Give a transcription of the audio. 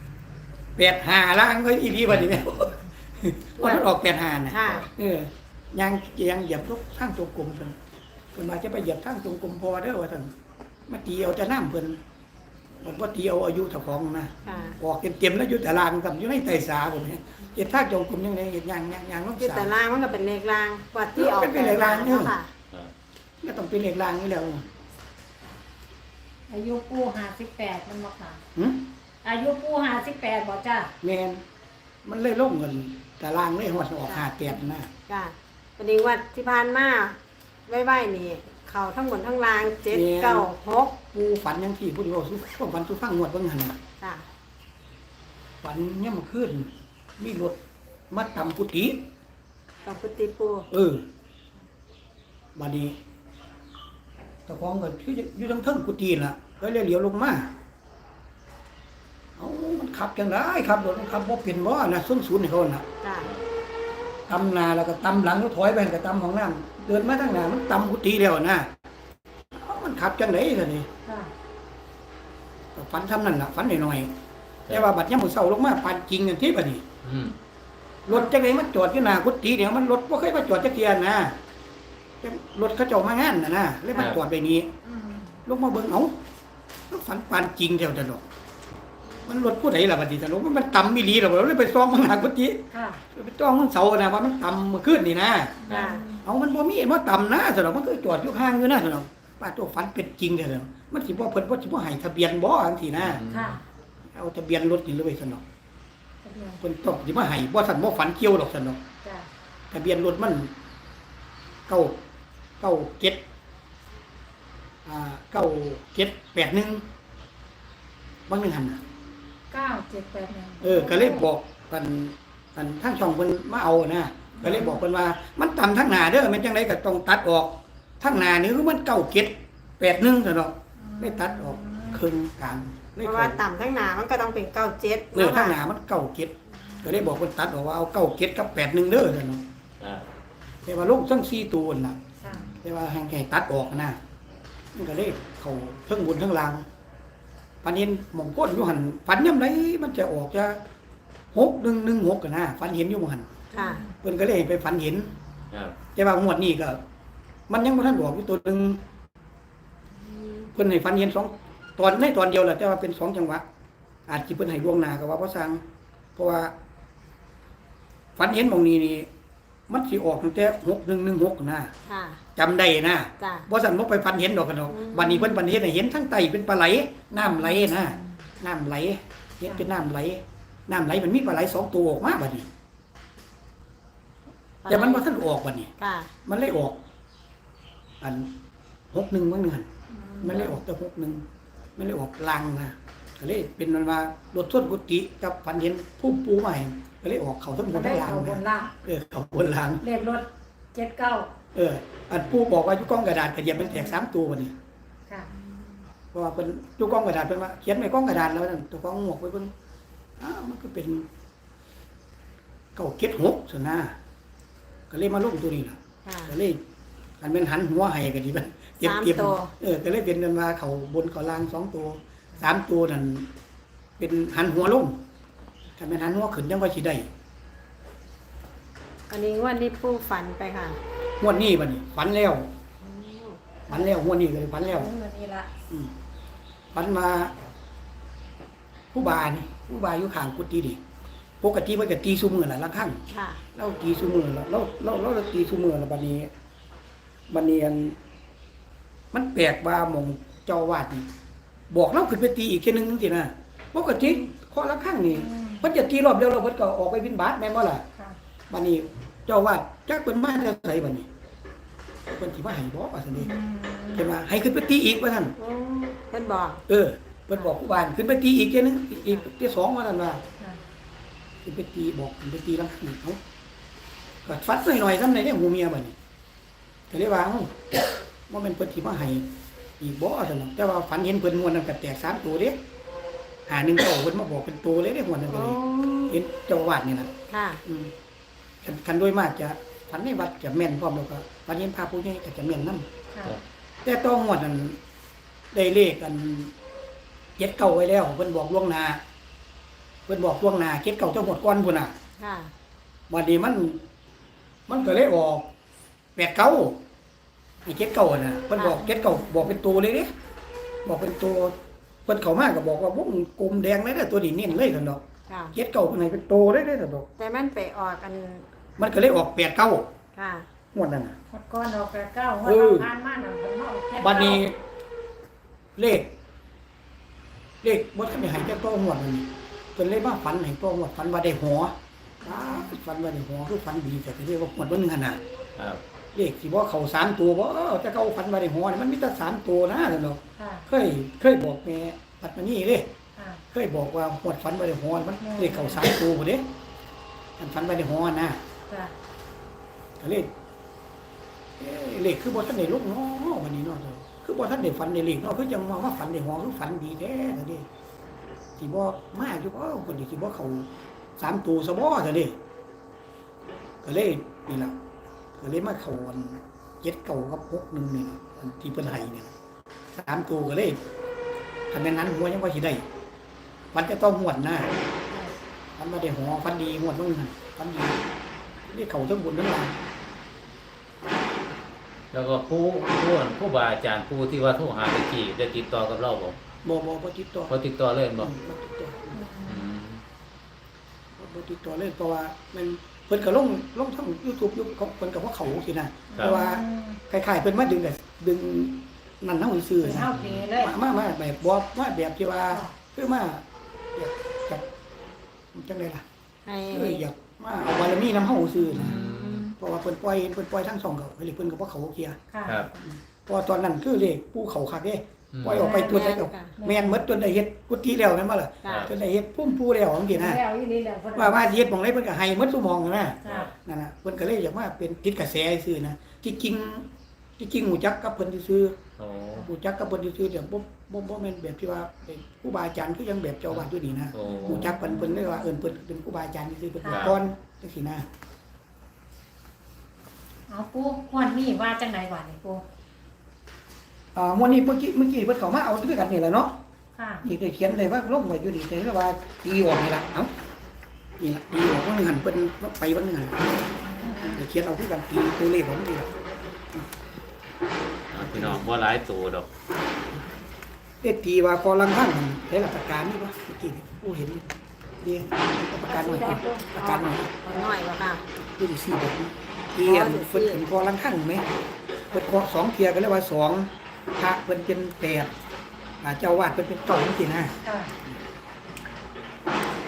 85ล้านก็อีดีบัดนี้แม่ว่ามันออก85น่ะค่ะ เออยังยังเหยียบทุกทางจงกรมเพิ่นเพิ่นว่าจะไปเหยียบทางจงกรมพอเด้อว่าซั่นมาตีเอาแต่น้ำเพิ่นมันบ่ตีเอาอายุเจ้าของนะค่ะ ออกเต็มๆแล้วอยู่ตารางกับอยู่ในไตสาพุ่นนี่เฮ็ดทางจงกรมยังไงเฮ็ดหยังหยังหยังลงคือสาแต่ล่างมันก็เป็นเลขล่างกว่าที่ออกเป็นเป็นเลขล่างเนี่ยค่ะครับ ก็ต้องเป็นเลขรางนี่แหล้วอายุปู58มันบ่ค่ะ หึอายุปู58บ่จ้าแม่นมันเลยลงเงินตารางเลยฮอดออก58นะค่ะประเด็นว่าที่ผ่านมาไว้ๆนี่ เขาทั้งหมดทั้งล่างเจ็ดเก้าหกปูฝันยังที่ผู้ที่เว้าสู่ความฝันสู่ฟังงวดเบิ่งหั่นน่ะค่ะฝันเนี่ยามมันขึ้นมีรถมาตำกุฏิ กับพุทธิปูเออบัดนี้ เจ้าของก็คืออยู่ทางเทิงกุฏิล่ะก็เลยเลี้ยวลงมาเอ้ามันขับจังไดขับรถมันขับบ่เป็นบ่น่ะส้นศูนย์ให้เขาน่ะค่ะตำหนาแล้วก็ตำหลังแล้วถอยไปก็ตำของน้ำเดินมาทางหน้ามันตำกุฏิแล้วนะเอ้ามันขับจังไดซะนี่ค่ะก็ฝันทำนั่นล่ะฝันหน่อยๆแต่ว่าบัดยามมื้อเช้าลงมาปานจริงกันที่บัดนี้อืมรถจังไดมันจอดอยู่หน้ากุฏิเนี่ยมันรถบ่เคยมาจอดจักเที่ยนะแต่ รถเขาเจ้ามางานน่ะนะเลยมาจอดไปนี้อืมลงมาเบิ่งเอ้ามันฝันปานจริงแท้ตลอดมันรถผู้ใดล่ะบัดนี้ตลอดมันมันต่ำอีหลีล่ะบ่เลยไปซ่องมันหน้ากุฏิค่ะไปจ้องมันเสานะว่ามันต่ำเมื่อคืนนี่นะค่ะเอามันบ่มีมาต่ำนะสำหรับมันก็จอดอยู่ข้างอยู่นะสำหรับไปป้าตัวฝันเป็นจริงเด้อมันสิบ่เพิ่นบ่สิบ่ให้ทะเบียนบ่จังซี่นะค่ะเอาทะเบียนรถนี่เลยซั่นเนาะทะเบียนเพิ่นต้องสิมาให้บ่ซั่นบ่ฝันเกี่ยวดอกซั่นเนาะจ้ะทะเบียนรถมันเก้า เก้าเจ็ดอ่าเก้าเจ็ดแปดหนึ่งบางหนึ่งหันน่ะเก้าเจ็ดแปดหนึ่งเออ ก็เลยบอกกันกันทั้งช่องเพิ่นมาเอานะก็เลยบอกเพิ่นว่า มันต่ำทั้งหน้าเด้อแม่นจังไดก็ต้องตัดออกทั้งหน้านี่คือมันเก้าเจ็ดแปดหนึ่งซั่นเนาะได้ตัดออกครึ่งกลางเลยเพราะเข้าว่าต่ำทั้งหนามันก็ต้องเป็นเก้าเจ็ดเออทั้งหน้ามันเก้าเจ็ดก็เลยบอกเพิ่นตัดออกว่าเอาเก้าเจ็ดกับแปดหนึ่งเด้อซั่นเนาะครับแต่ว่าลงทั้งสี่ตัวนั่นล่ะค่ะ แต่ว่าให้ให้ตัดออกนะมันก็เลยเขาเทั้งบนเทั้งล่างปันเห็นหมองก้นอยู่หันฝันย่ำไรมันจะออกจะหกหนึ่งหนึ่งหกกันนะฝันเห็นอยู่หม้องหันค่ะ เพิ่นก็เลยให้ไปฝันเห็นครับ แต่ว่างวดนี้ก็ มันยังบ่ทันบอกอยู่ตัวหนึ่งเพิ่นให้ฝันเห็นสองตอนในตอนเดียวแหละแต่ว่าเป็นสองจังหวะอาจสิเพิ่นให้ล่วงหน้าก็ว่าเพราะสั่งเพราะว่าฝันเห็นหมองนี้นี่ มันสิออกตั้งแต่หกหนึ่งหนึ่งหกนะค่ะ จำได้นะจ้ะ บ่สั่นบ่ไปฟันเห็นดอกกันดอกอืม วันนี้เพิ่นฟันเห็นให้เห็นทั้งไตเป็นปลาไหลน้ำไหลนะน้ำไหลเห็นเป็นน้ำไหลน้ำไหลมันมีปลาไหลสองตัวออกมาบัดนี้แต่มันบ่ทันออกบัดนี้ ค่ะมันเลยออก อันหกหนึ่งมันเงินมันเลยออกแต่หกหนึ่งมันเลยออกลังนะก็เลยเป็นมันว่ารถทวนกุฏิกับฟันเห็นผู้ปูใหม่ ก็เลยออกเขาทั้งบมันนได้ทั้งล่างเขาบนนะล่างเออเขาบนล่างเลขรถเจ็ดเก้าเออ อันปูบอกว่าอยู่กล้องกระดาษกระเดียบมันแตกสามตัวบัดนี้ค่ะเพราะว่าเป็นตู้กล้องกระดาษเป็นว่าเขียนในกล้องกระดาษแล้วนั่นตัวกล้องหมวกไว้เพิ่นอ้าวมันก็เป็นเก้าเก็ดหกสินะก็เลยมาลงตัวนี้ล่ะค่ะก็เลยอันเป็นหันหัวให้ก็ดีมันเก็บสามเก็บตัวเออก็เลยเป็นกันว่าเขาบนเขาล่างสองตัวสามตัวนั่นเป็นหันหัวลง ถ้าเป็นหันหัวขึ้นยังว่าสิได้อันนี้งวันนี้ปูฝันไปค่ะงวดนี้บัดนี้ฝันแล้วฝันแล้วงวดนี้ก็เลยฝันแล้วเงินนี้ละอืมฝันมาผู้บานี่ผู้บาอยู่ข้างกุฏิดิปกติมันจะตีซุมือละละครั้งค่ะเราตีซุมือละเราเราเราเราตีซุมือละบัดนี้บัดนี้อันมันแปลกว่าหมองเจ้าอาวาดนี่บอกเราขึ้นไปตีอีกเทีนึงจังซี่นะปกติข้อละครั้งนี่เพิ่นจะตีรอบเดียวเราเพิ่นก็ออกไปบินบาตแม่นบ่ล่ะค่ะ บัดนี้เจ้าอาวาดจักเพิ่นมาจะไสบัดนี้เพิ่นสิมาให้บ่ว่าซั่นนี่ใช่ไหมให้ขึ้นไปตีอีกว่าซั่น อืมเพิ่นบอก เออเพิ่นบอกผู้บ้านขึ้นไปตีอีกเทีนึงอีกที่สองว่านั่นว่าค่ะ ขึ้นไปตีบอกขึ้นไปตีลังคืนเขาก็ฟัดหน่อยๆซ้ำในเนี่ยหูเมียบัดนี้ก็เลยว่าเอ้าว่ามันเพิ่นสิมาให้อีกบ่ซั่นน่ะแต่ว่าฝันเห็นเพิ่นม่วนนั้นก็แตกสามตัวเด้ หาหนึ่งเก้าเพิ่นมาบอกเป็นตัวเลยเด้ม่วนนั้นก็โอ้เลยเห็นเจ้าอาวาดนี่น่ะค่ะ อืมคันคันโดยมากจะฝันในวัดจะแม่นพร้อมแล้วก็ฝันเห็นพระผู้ใหญ่ก็จะแม่นนํค่ะ แต่ต้องงวดนั้นได้เลขกันเจ็ดเก่าไว้แล้วเพิ่นบอกล่วงหน้าเพิ่นบอกล่วงหน้าเจ็ดเก่าเจ้าหมดก้อนพุ่นน่ะค่ะวันนี้มัน มันก็เลยออกแปดเก้าไอ้เจ็ดเก่าน่ะเพิ่นบอกเจ็ดเก่าบอกเป็นตัวเลยเด้บอกเป็นตัว เพิ่นเข้ามาก็บอกว่าวงกลมแดงเลยเด้อตัวนี้เน้นเลยซั่นดอกค่ะ เจ็ดเก่าเพิ่นให้เป็นตัวเลยเด้อซั่นดอก แต่มันไปออกกัน มันก็เลยออกแปดเก้าค่ะ งวดนั้นน่ะ หมดก้อนเราแปดเก้าหัวเอเราอผ่านมาหนังมันเอาเจ็ดบัดนี้เก้าเลข เลขบ่ทันได้ให้จักตัวงวดนั่นนี่เพิ่นเลยมาฝันให้ตัวงวดฝันว่าได้หัวอ้าวฝันว่าได้หัวคือฝันดีแต่ที่เรียกว่างวดบ่นึงหั่นน่ะครับ เลขสิบ่เข้าสามตัวบ่จะเข้าฝันว่าได้หัวนี่มันมีแต่สามตัวนะซั่นดอกค่ะ เคยเคยบอกแม่ปัดมานี่เด้ค่ะ เคยบอกว่าหวดฝันว่าได้หัวมันเลขเข้าสามตัวบ่เด้อันฝันว่าได้หัวนะค่ะ ก็เลยเอ๊ะเลขคือบ่ทันได้ลงเนาะวันนี้เนาะคือบ่ทันได้ฝันได้เลขเนาะคือจังว่ามาฝันได้หัวคือฝันดีแท้ซั่นเด้สิบ่มาอยู่บ่คนที่สิบ่เข้าสามตัวซะบ่ซั่นเด้ก็เลยนี่ล่ะ ก็เลยมาเข้าอันเจ็ดเก่ากับหกหนึ่งนี่ล่ะอันที่เพิ่นให้เนี่ยสามตัวก็เลยคันแม่นนั้นหัวยังบ่สิได้ฝันจะต้องหวดหน้าฝันว่าได้หัวฝันดีหวดมึงหั่นฝันดีนี่เข้าทั้งบนทั้งล่างแล้วก็ผู้ผู้ผู้บาอาจารย์ผู้ที่ว่าโทรหาตะกี้ได้ติดต่อกับเราบ่บ่บ่บ่ติดต่อพอติดต่อเลยบ่บ่ติดต่ออืมบ่ติดต่อเลยเพราะว่ามันเพิ่นก็ลงลงทาง YouTube อยู่เขาเพิ่นก็ว่าเขาสินะแต่ว่าอืมคล้ายๆเพิ่นมาดึงก็ดึงนั่นเฮาซื้อเป็นนะเท่าปีเลยมามาแบบบ่มาแบบที่ว่าคือมาอยากจับจังได๋ล่ะให้เอออยากมาเอาบารมีนำเฮาซื้อนะเพราะว่าเพิ่นปล่อยเพิ่นปล่อยทั้งสองเขาเพิ่นก็บ่เขาเคลียร์ค่ะครับ เพราะว่าตอนนั้นคือเลขผู้เขาคักเด้ ปล่อยออกไปตัวใดก็แม่นหมดจนได้เฮ็ดกุฏิแล้วแม่นบ่ล่ะค่ะจนได้เฮ็ดพุ่มปูแล้วจังซี่นะแล้วอีนี่แล้วเพิ่นว่าว่าสิเฮ็ดหม่องไหนเพิ่นก็ให้หมดทุกหม่องนะค่ะนั่นน่ะเพิ่นก็เลยอยากมาเป็นติดกระแสซื่อนะที่จริงที่จริงหูจักกับเพิ่นซื่อโอ้หูจักกับเพิ่นซื่อแต่บ่บ่บ่แม่นแบบที่ว่าเป็นครูบาอาจารย์คือยังแบบเจ้าอาวาสอยู่นี่นะโอ้หูจักเพิ่นเพิ่นเลยว่าเอิ้นเพิ่นเป็นครูบาอาจารย์ซื่อเพิ่นครับก่อนจังซี่นะเอาปูควนนี่ว่าจังไหนวะนี่ปู อ่ามื้อนี้เมื่อกี้เมื่อกี้เพิ่นเข้ามาเอาด้วยกันนี่แหละเนาะค่ะนี่ก็เขียนเลยว่าลงไว้อยู่นี่แต่ว่าตีออกนี่ล่ะเอ้านี่ล่ะตีออกว่านึงหันเพิ่นไปวันนึงหันเดี๋ยวเขียนเอาคือกันตีตัวเลขของมันนี่ล่ะเอาพี่น้องบ่หลายตัวดอกเอ็ดตีว่าพอลังทั้งใช้หลักประกันนี่ปะเมื่อกี้นี่ผู้เห็นนี่เดียวประกันหน่อยดิประกันหน่อยเอาหน่อยบ่ค่ะผู้ที่สี่แบบนี้เกียนเพิ่นเป็นพอลังทั้งไหมเพิ่นพอสองเทียกันเลยว่าสอง พระเพิ่นเป็นแปดอ่าเจ้าวาดเพิ่นเป็นเก้าจริงๆนะค่ะ